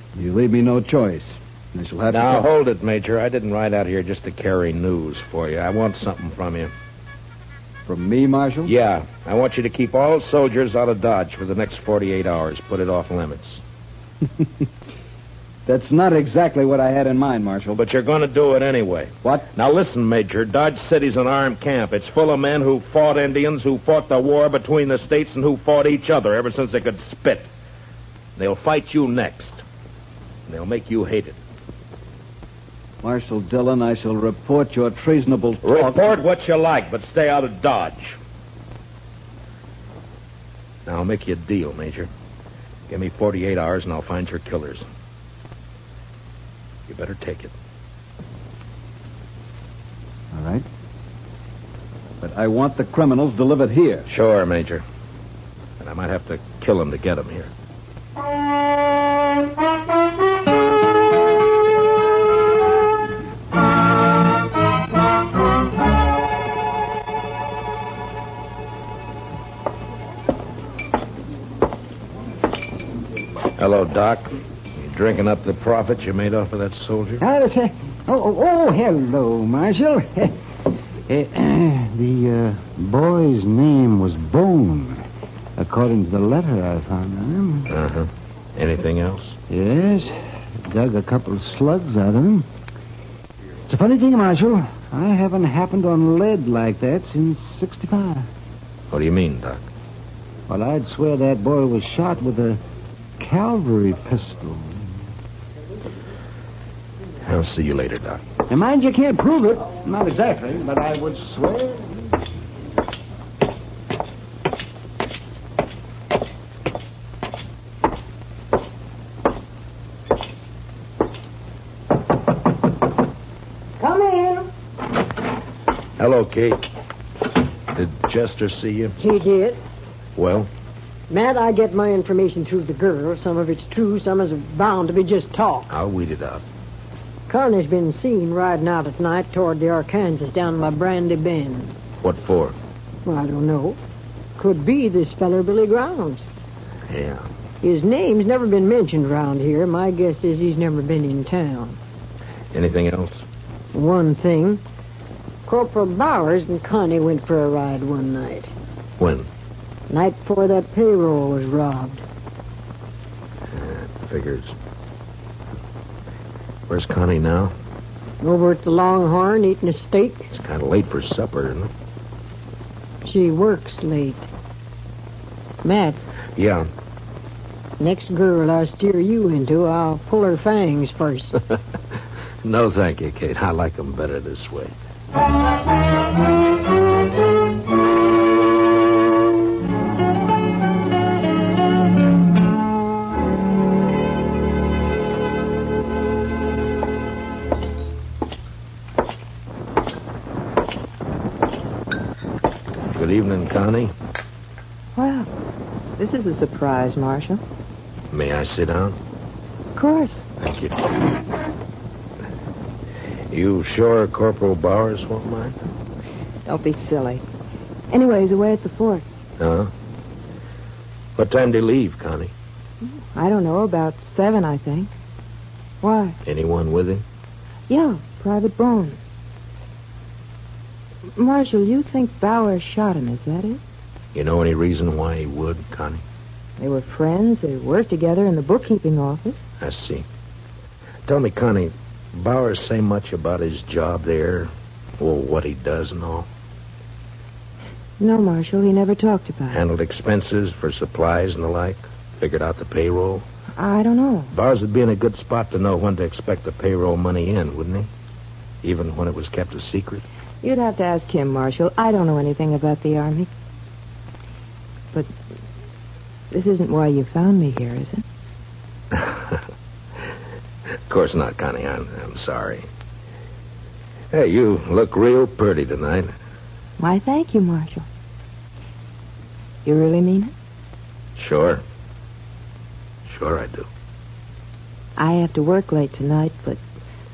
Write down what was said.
you leave me no choice. I shall have now, to. hold it, Major. I didn't ride out here just to carry news for you. I want something from you. From me, Marshal? Yeah, I want you to keep all soldiers out of Dodge for the next 48 hours. Put it off limits. That's not exactly what I had in mind, Marshal. But you're going to do it anyway. What? Now, listen, Major. Dodge City's an armed camp. It's full of men who fought Indians, who fought the war between the states, and who fought each other ever since they could spit. They'll fight you next. and they'll make you hate it. Marshal Dillon, I shall report your treasonable talk. Report what you like, but stay out of Dodge. Now, I'll make you a deal, Major. Give me 48 hours, and I'll find your killers. You better take it. All right. But I want the criminals delivered here. Sure, Major. And I might have to kill them to get them here. Hello, Doc. You drinking up the profits you made off of that soldier? Ah, that's, uh, oh, oh, oh, hello, Marshal. Eh, eh, the uh, boy's name was Bone, according to the letter I found on him. Uh huh. Anything else? Yes, dug a couple of slugs out of him. It's a funny thing, Marshal. I haven't happened on lead like that since 65. What do you mean, Doc? Well, I'd swear that boy was shot with a cavalry pistol. I'll see you later, Doc. Now, mind you can't prove it. Not exactly, but I would swear. Come in. Hello, Kate. Did Chester see you? He did. Well, Matt, I get my information through the girl. Some of it's true, some is bound to be just talk. I'll weed it out. Connie's been seen riding out at night toward the Arkansas down by Brandy Bend. What for? Well, I don't know. Could be this feller Billy Grounds. Yeah. His name's never been mentioned around here. My guess is he's never been in town. Anything else? One thing. Corporal Bowers and Connie went for a ride one night. When? Night before that payroll was robbed. Uh, Figures. Where's Connie now? Over at the Longhorn eating a steak. It's kind of late for supper, isn't it? She works late. Matt, Yeah. next girl I steer you into, I'll pull her fangs first. No, thank you, Kate. I like them better this way. Good evening, Connie. Well, this is a surprise, Marshal. May I sit down? Of course. Thank you. You sure Corporal Bowers won't mind? Don't be silly. Anyways, away at the fort. Huh? What time do you leave, Connie? I don't know, about seven, I think. Why? Anyone with him? Yeah, Private Bone. Marshal, you think Bauer shot him, is that it? You know any reason why he would, Connie? They were friends. They worked together in the bookkeeping office. I see. Tell me, Connie, Bowers say much about his job there, or what he does and all? No, Marshal, he never talked about it. Handled expenses for supplies and the like? Figured out the payroll? I don't know. Bowers would be in a good spot to know when to expect the payroll money in, wouldn't he? Even when it was kept a secret? You'd have to ask him, Marshal. I don't know anything about the Army. But this isn't why you found me here, is it? Of course not, Connie. I'm, I'm sorry. Hey, you look real pretty tonight. Why, thank you, Marshal. You really mean it? Sure. Sure, I do. I have to work late tonight, but